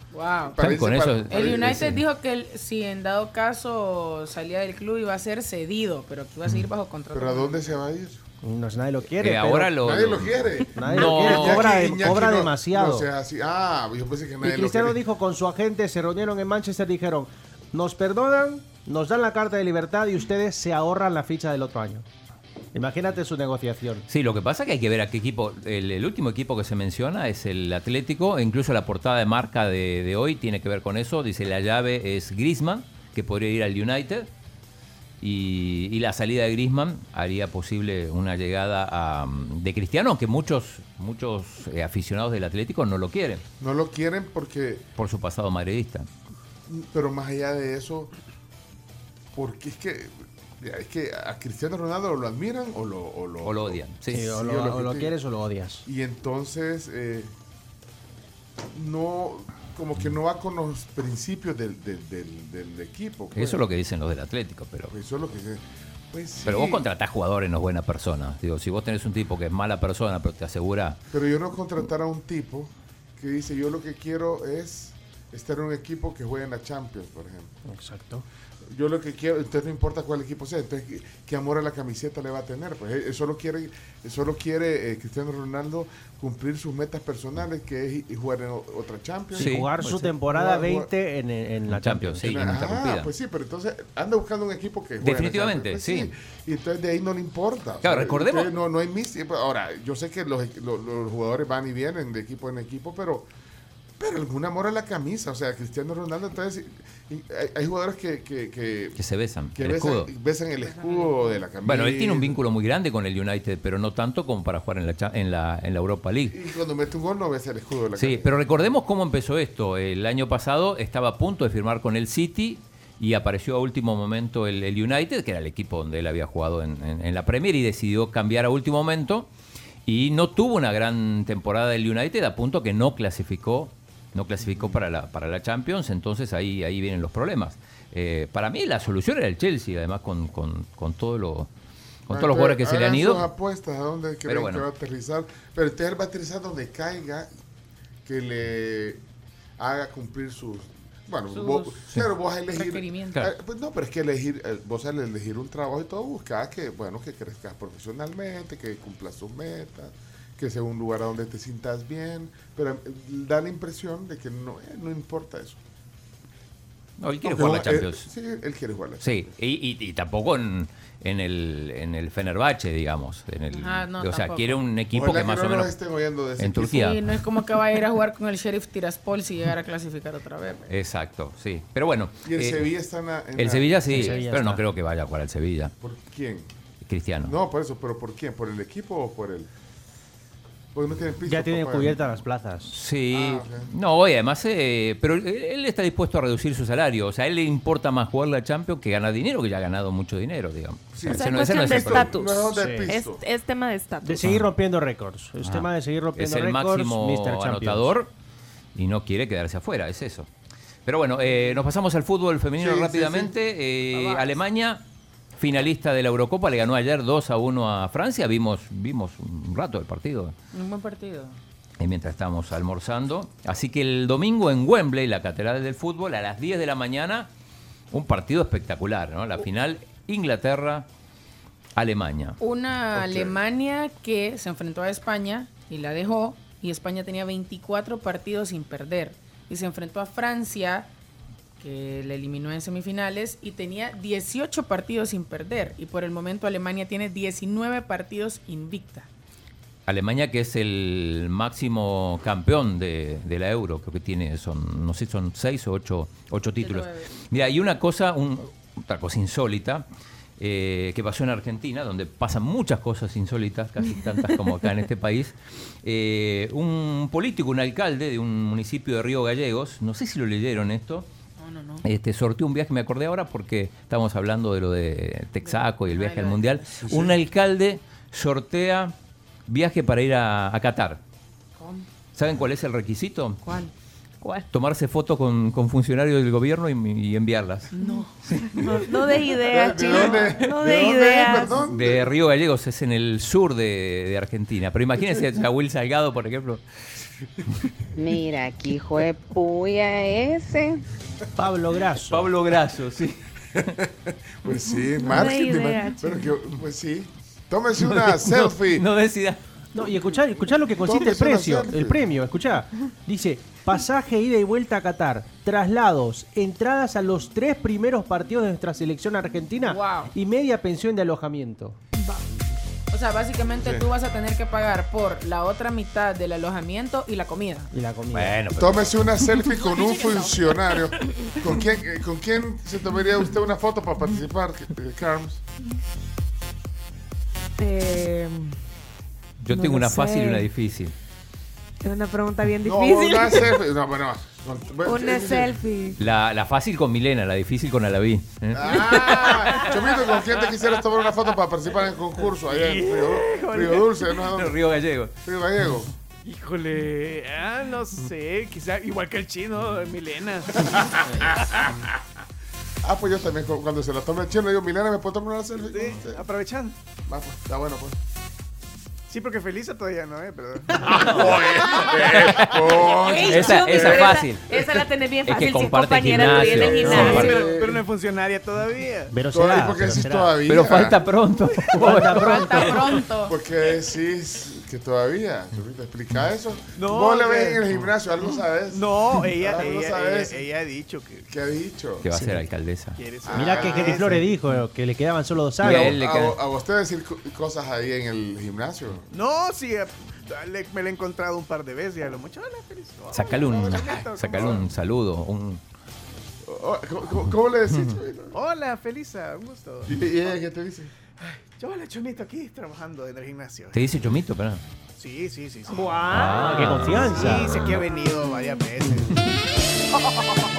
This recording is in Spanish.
Wow. Para Están irse con para- eso. para El irse. United dijo que el- si en dado caso salía del club iba a ser cedido, pero que iba a seguir bajo contrato. ¿Pero a dónde se va a ir? No, nadie lo Eh, quiere. pero- ahora lo. Nadie lo quiere. Nadie No. lo quiere. Iñaki- Cobra, Iñaki cobra no- demasiado. no sea así. Ah, yo pensé que nadie y lo Cristiano quería. dijo con su agente, se reunieron en Manchester, dijeron, nos perdonan, nos dan la carta de libertad y ustedes se ahorran la ficha del otro año. Imagínate su negociación. Sí, lo que pasa es que hay que ver a qué equipo. El, el último equipo que se menciona es el Atlético. e Incluso la portada de marca de, de hoy tiene que ver con eso. Dice la llave es Griezmann, que podría ir al United. Y, y la salida de Griezmann haría posible una llegada a, de Cristiano, que muchos, muchos eh, aficionados del Atlético no lo quieren No lo quieren porque, por su pasado madridista. pero más allá de eso, porque es que, mira, es que a Cristiano Ronaldo o lo admiran o lo, o lo, O lo odian. Sí. Sí, Eh, o sí, lo, yo lo o que lo te- quieres o lo odias. Y entonces, eh, no, como que no va con los principios del, del, del, del equipo. pues. Eso es lo que dicen los del Atlético, pero. Eso es lo que... Pues sí. Pero vos contratás jugadores, no es buena persona. Digo, si vos tenés un tipo que es mala persona, pero te asegura Pero yo no contratar a un tipo que dice, yo lo que quiero es estar en un equipo que juegue en la Champions, por ejemplo. Exacto. Yo lo que quiero, entonces no importa cuál equipo sea, entonces qué, qué amor a la camiseta le va a tener. Pues él, él solo quiere, él solo quiere eh, Cristiano Ronaldo cumplir sus metas personales, que es i- i- jugar en o- otra Champions. Sí. y jugar su pues sí. temporada Jugar- jugar- 20 en, en- en la Champions, Champions. sí, Ah, ininterrumpida. pues sí, pero entonces anda buscando un equipo que juegue en la Definitivamente, Champions. Pues Y entonces de ahí no le importa. O Claro, sea, recordemos- entonces No, no hay mística. Ahora, yo sé que los, los- los jugadores van y vienen de equipo en equipo, pero pero algún amor a la camisa. O sea, Cristiano Ronaldo, entonces y- y hay, hay jugadores que, que, que, que se besan. que el escudo. besan, besan el escudo de la camisa. Bueno, él tiene un vínculo muy grande con el United, pero no tanto como para jugar en la, cha- en la, en la Europa League. Y cuando mete un gol no ves el escudo de la Sí, camisa. pero recordemos cómo empezó esto. El año pasado estaba a punto de firmar con el City y apareció a último momento el, el United, que era el equipo donde él había jugado en, en- en la Premier, y decidió cambiar a último momento. Y no tuvo una gran temporada del United, a punto que no clasificó, no Mm. clasificó para la, para la Champions, entonces ahí, ahí vienen los problemas. Eh, para mí la solución era el Chelsea, además con, con, con todo lo, con todos los jugadores que se le han Hagan ido. sus apuestas a dónde creen bueno. que va a aterrizar. Pero entonces él va a aterrizar donde caiga, que le haga cumplir sus. Bueno, Sus vos, claro, vos elegir. requerimientos. Claro. Ah, pues no, pero es que elegir, eh, vos al elegir un trabajo y todo, buscás que, bueno, que crezcas profesionalmente, que cumplas tus metas, que sea un lugar a donde te sientas bien. Pero eh, da la impresión de que no, eh, no importa eso. No, él quiere Aunque jugar la vos- Champions. eh, sí, él quiere jugar la Sí, y, y- y tampoco en, en el, en el Fenerbahce, digamos. En el, Ajá, no, o sea, tampoco. quiere un equipo Ojalá que más no o nos menos... estén oyendo de ese en equipo. Turquía. Sí, no es como que va a ir a jugar con el Sheriff Tiraspol si llegara a clasificar otra vez. ¿ve? Exacto, sí. Pero bueno. Y el eh, Sevilla está en la- en el la- Sevilla sí, el Sevilla pero no está. creo que vaya a jugar al Sevilla, ¿Por quién? Cristiano. No, por eso, pero ¿por quién? ¿Por el equipo o por él? Porque no tienen piso. Ya tienen papá. cubiertas las plazas. Sí, Ah, ok. no, y además, eh, pero él está dispuesto a reducir su salario. O sea, a él le importa más jugar la Champions que ganar dinero, que ya ha ganado mucho dinero, digamos. Sí. O sea, O sea, ese no- ese cuestión no es el de problema. estatus. No es onda de Sí. Es, piso. es tema de estatus. De seguir rompiendo récords. Es tema de seguir Ah. es rompiendo el récords. máximo Mr. Champions. anotador y no quiere quedarse afuera, es eso. Pero bueno, eh, nos pasamos al fútbol femenino Sí, sí, rápidamente. Eh, Alemania, finalista de la Eurocopa, le ganó ayer 2 a 1 a Francia. Vimos, vimos un rato el partido Un buen partido. eh, mientras estábamos almorzando. Así que el domingo en Wembley, la Catedral del Fútbol, a las 10 de la mañana, un partido espectacular, ¿no? La final Inglaterra-Alemania. Una Alemania que se enfrentó a España y la dejó, y España tenía 24 partidos sin perder. Y se enfrentó a Francia, que la eliminó en semifinales, y tenía 18 partidos sin perder. Y por el momento Alemania tiene 19 partidos invicta. Alemania que es el máximo campeón de, de la Euro, creo que tiene, son, no sé, son seis o ocho, ocho títulos. nueve. Mira, y una cosa, un- otra cosa insólita, eh, que pasó en Argentina, donde pasan muchas cosas insólitas, casi tantas como acá en este país. Eh, un político, un alcalde de un municipio de Río Gallegos, no sé si lo leyeron esto, este, sorteó un viaje, me acordé ahora porque estamos hablando de lo de Texaco y el viaje Ah, al lo de- Mundial. Un alcalde sortea viaje para ir a, a Qatar. ¿Saben cuál es el requisito? ¿Cuál? ¿Cuál? Tomarse fotos con, con funcionarios del gobierno y, y enviarlas. No, no de ideas, ¿De chino. dónde? No ¿De de dónde? ideas. Perdón. De Río Gallegos, es en el sur de, de Argentina. Pero imagínense a Will Salgado, por ejemplo. Mira, aquí hijo de puya ese. Pablo Grasso. Pablo Grasso, sí. Pues sí, No marketing. hay idea, pero que, pues sí. Tómese una selfie. No decida. No, y escuchar lo que consiste el Tomes una precio, selfie. el premio, escuchá. Dice, pasaje, ida y vuelta a Qatar, traslados, entradas a los tres primeros partidos de nuestra selección argentina Wow. y media pensión de alojamiento. O sea, básicamente tú vas a tener que pagar por la otra mitad del alojamiento y la comida. Y la comida. Bueno, pero- Tómese una selfie con un funcionario. ¿Con quién, eh, ¿Con quién se tomaría usted una foto para participar, eh, Carms? Eh, yo no tengo lo una fácil y sé. una difícil. es una pregunta bien No, difícil. una selfie. No, bueno. bueno, una sí, sí, sí. selfie. La, la fácil con Milena, la difícil con Alaví. ¿eh? Ah, Chomito, ¿con quién te quisieras tomar una foto para participar en el concurso? Allá en Río, Río Dulce, ¿no? Río Gallegos. Río Gallego. Híjole, ah, no sé, quizá igual que el chino, Milena. Ah, pues yo también, cu- cuando se la tome el chino, le digo, Milena, ¿me puedo tomar una selfie? Sí, Sí. aprovechando. Va, pues, está bueno, pues. Sí, porque Felisa todavía no, eh, pero. Ey, Esa- Chumi, esa pero fácil. Esa la tenés bien Es que fácil. si es comparte compañera tuya en el gimnasio. No, gimnasio. pero, pero no es funcionaria todavía. Pero Todavía, será, ¿Por qué pero decís será. todavía? Pero falta pronto. Falta pronto. Falta pronto. ¿Por qué decís que todavía? Chomito, explica eso. No, Vos le que- ves en el gimnasio, algo sabes. No, ella, Ah, no ella, sabes. ella, ella ha dicho que ¿Qué ha dicho? Que va a ser alcaldesa. quiere ser. Mirá que Henry Flores dijo que le quedaban solo dos Y a años. él le a, queda- vo- a vos te decir co- cosas ahí en el gimnasio. No, sí, eh, le- me la he encontrado un par de veces y a lo mucho. Hola, Felisa. Hola, Sacale un, hola, Chomito, sacale ¿cómo un saludo. Un, Oh, oh, ¿Cómo, cómo- cómo le decís, Chomito? va? Hola, Felisa, un gusto. ¿Y, y ella qué te dice? Yo, hola, Chonito, aquí trabajando en el gimnasio. te dice Chomito, pero Sí, sí, sí. sí. Ah, qué confianza. Sí, sé que ha venido varias veces.